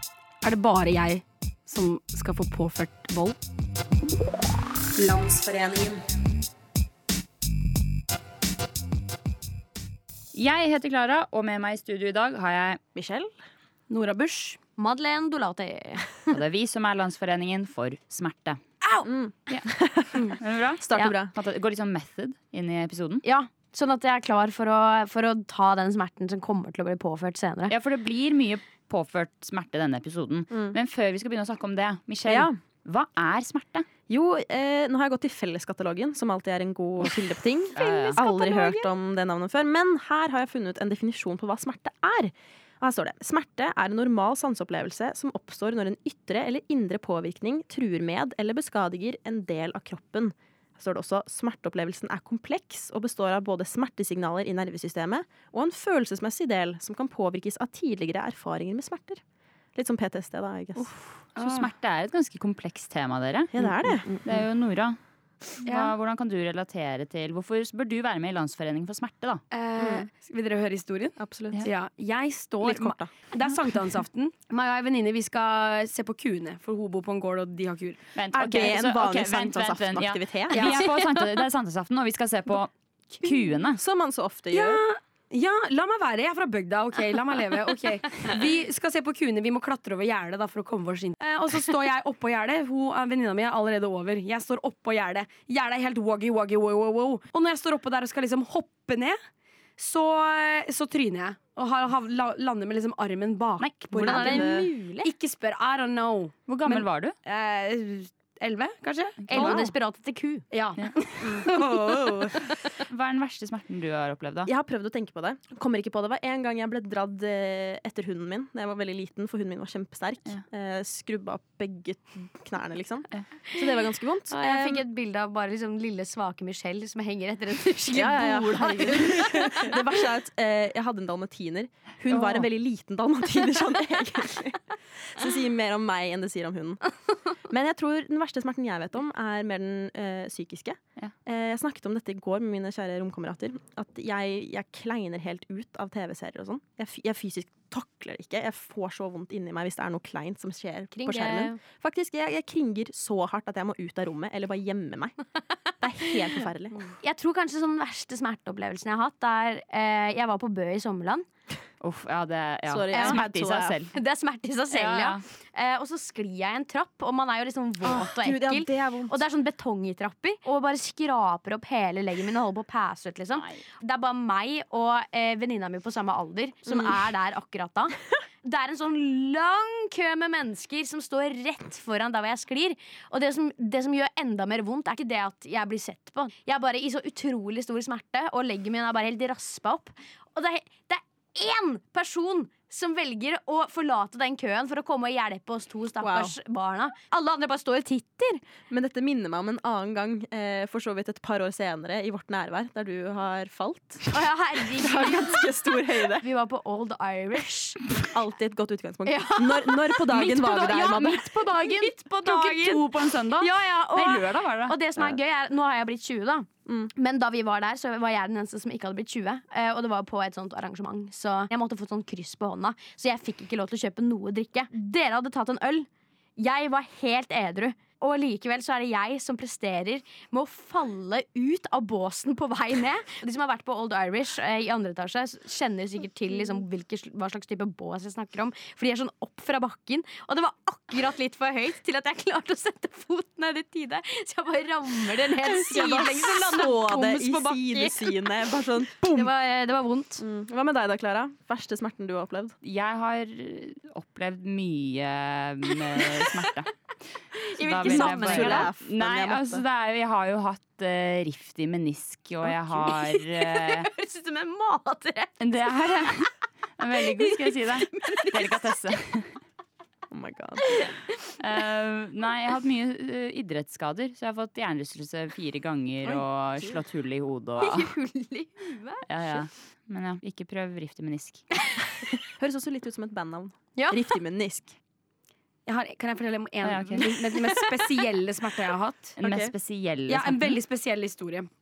Er det bare jeg som skal få påført vold? Landsforeningen. Jeg heter Klara, og med meg i studio i dag har jeg Michelle? Nora Bush. Madeleine Dolate. Og det er vi som er Landsforeningen for smerte. Mm. Er det bra? Starter Ja. bra. At Det går litt sånn method inn i episoden. Ja, sånn at jeg er klar for å, for å ta den smerten som kommer til å bli påført senere. Ja, for det blir mye påført smerte denne episoden. Mm. Men før vi skal begynne å snakke om det, Michelle, Ja. hva er smerte? Jo, eh, nå har jeg gått til Felleskatalogen, som alltid er en god kilde på ting. Felleskatalogen? Aldri hørt om det navnet før, men her har jeg funnet en definisjon på hva smerte er. Og her står det smerte er en normal sanseopplevelse som oppstår når en ytre eller indre påvirkning truer med eller beskadiger en del av kroppen. Her står det også smerteopplevelsen er kompleks og består av både smertesignaler i nervesystemet og en følelsesmessig del som kan påvirkes av tidligere erfaringer med smerter. Litt som PTSD, da. I guess. Så smerte er et ganske komplekst tema, dere. Ja, det er det. Det er jo Nora. Hva, hvordan kan du relatere til Hvorfor bør du være med i Landsforeningen for smerte, da? Mm. Eh, vil dere høre historien? Absolutt. Ja. Jeg står Litt kort, da. Ma- Det er sankthansaften. Meg og ei venninne vi skal se på kuene, for hun bor på en gård, og de har kuer. Vent, Er ok, det en så- ok, vanlig vent, vent, vent, ja. sankthansaftenaktivitet? Vi er på sankta- det er sankthansaften, og vi skal se på kuene. Som man så ofte Ja, gjør. ja, la meg være. Jeg er fra bygda. ok, La meg leve. ok Vi skal se på kuene. Vi må klatre over gjerdet da, for å komme oss inn. Eh, og så står jeg oppå gjerdet. Hun, eh, Venninna mi er allerede over. Jeg står oppå gjerdet. Gjerdet er helt woggy, woggy, wow, wow, wow. Og når jeg står oppå der og skal liksom hoppe ned, så, så tryner jeg. Og har, har, la- lander med liksom armen Nei, bakpå. hvordan er det mulig? Ikke spør. I don't know. Hvor gammel Men- var du? Eh, Elleve, kanskje? Elleve desperate til ku. Ja. Hva er den verste smerten du har opplevd, da? Jeg har prøvd å tenke på det. Kommer ikke på det. Det var en gang jeg ble dradd eh, etter hunden min da jeg var veldig liten, for hunden min var kjempesterk. Eh, Skrubba opp begge knærne, liksom. Ja. Så det var ganske vondt. Jeg Eh, fikk et bilde av bare liksom lille, svake Michelle som henger etter en skikkelig Ja, ja, ja. bola. det verste er at eh, jeg hadde en dalmatiner. Hun var en veldig liten dalmatiner, sånn egentlig. Så det sier mer om meg enn det sier om hunden. Men jeg tror den verste smerten jeg vet om, er mer den eh, psykiske. Ja. Eh, jeg snakket om dette i går med mine kjære romkamerater. At jeg, jeg kleiner helt ut av TV-serier og sånn. Jeg, f- jeg fysisk takler det ikke. Jeg får så vondt inni meg hvis det er noe kleint som skjer på skjermen. Faktisk, jeg, jeg kringer så hardt at jeg må ut av rommet eller bare gjemme meg. Det er helt forferdelig. Jeg tror kanskje sånn den verste smerteopplevelsen jeg har hatt, er eh, Jeg var på Bø i Sommerland. Uff, ja, det ja. Sorry, jeg Smerte i hadde så- seg selv. Det er smerte i seg selv, ja. Ja, Eh, og så sklir jeg i en trapp, og man er jo liksom våt og Gud, ja, ekkel. det er vondt. Og det er sånn betongtrapper. Og bare skraper opp hele leggen min og holder på å passe ut. liksom Nei. Det er bare meg og eh, venninna mi på samme alder som er der akkurat da. Det er en sånn lang kø med mennesker som står rett foran der hvor jeg sklir. Og det som, det som gjør enda mer vondt, er ikke det at jeg blir sett på. Jeg er bare i så utrolig stor smerte, og leggen min er bare helt raspa opp. Og det er, det er én person som velger å forlate den køen for å komme og hjelpe oss to stakkars barna. Alle andre bare står og titter. Men dette minner meg om en annen gang, eh, for så vidt et par år senere, i vårt nærvær, der du har falt. Å ja, Du har herregud. ganske stor høyde. Vi var på Old Irish. Alltid et godt utgangspunkt. Ja. Når, når på dagen var vi da- der, ja, Madde? midt på dagen. Klokken to på en søndag? Ja, ja, Nei, og, lørdag var det. og det som er gøy er, Nå har jeg blitt 20, da. Mm. Men da vi var der, så var jeg den eneste som ikke hadde blitt 20. eh, Og det var på et sånt arrangement Så jeg måtte få et sånt kryss på hånda. Så jeg fikk ikke lov til å kjøpe noe drikke. Dere hadde tatt en øl. Jeg var helt edru. Og likevel så er det jeg som presterer med å falle ut av båsen på vei ned. De som har vært på Old Irish eh, i andre etasje, s- kjenner sikkert til liksom, hvilke, sl- hva slags type bås jeg snakker om. For de er sånn opp fra bakken. Og det var akkurat litt for høyt til at jeg klarte å sette foten ned i tide. Så jeg bare rammer det ned Jeg bare sidelengs og lander så det boms i på bakken. sidesynet. Bare sånn boom! Det var, eh, det var vondt. Mm. Hva med deg da, Klara? Verste smerten du har opplevd? Jeg har eh, opplevd mye med smerte. Så I da hvilke vil jeg sammenhenger bare- da? Laugh, men Nei, jeg måtte. altså det er jo Jeg har jo hatt eh, rift i menisk, og jeg har eh, Høres ut som en matrett. Det er eh, en veldig god, skal jeg si det. Delikatesse. Oh my god. Eh, nei, jeg har hatt mye eh, idrettsskader, så jeg har fått hjernerystelse fire ganger og slått hull i hodet og Hull i huet. ja, ja. Men ja, ikke prøv rift i menisk. Høres også litt ut som et bandnavn. Ja. Riktig menisk. Jeg har, kan jeg fortelle om en Ja, ja, ok. med den mest spesielle smerta jeg har hatt? Den mest Ok. spesielle Ja, En smerten. veldig spesiell historie.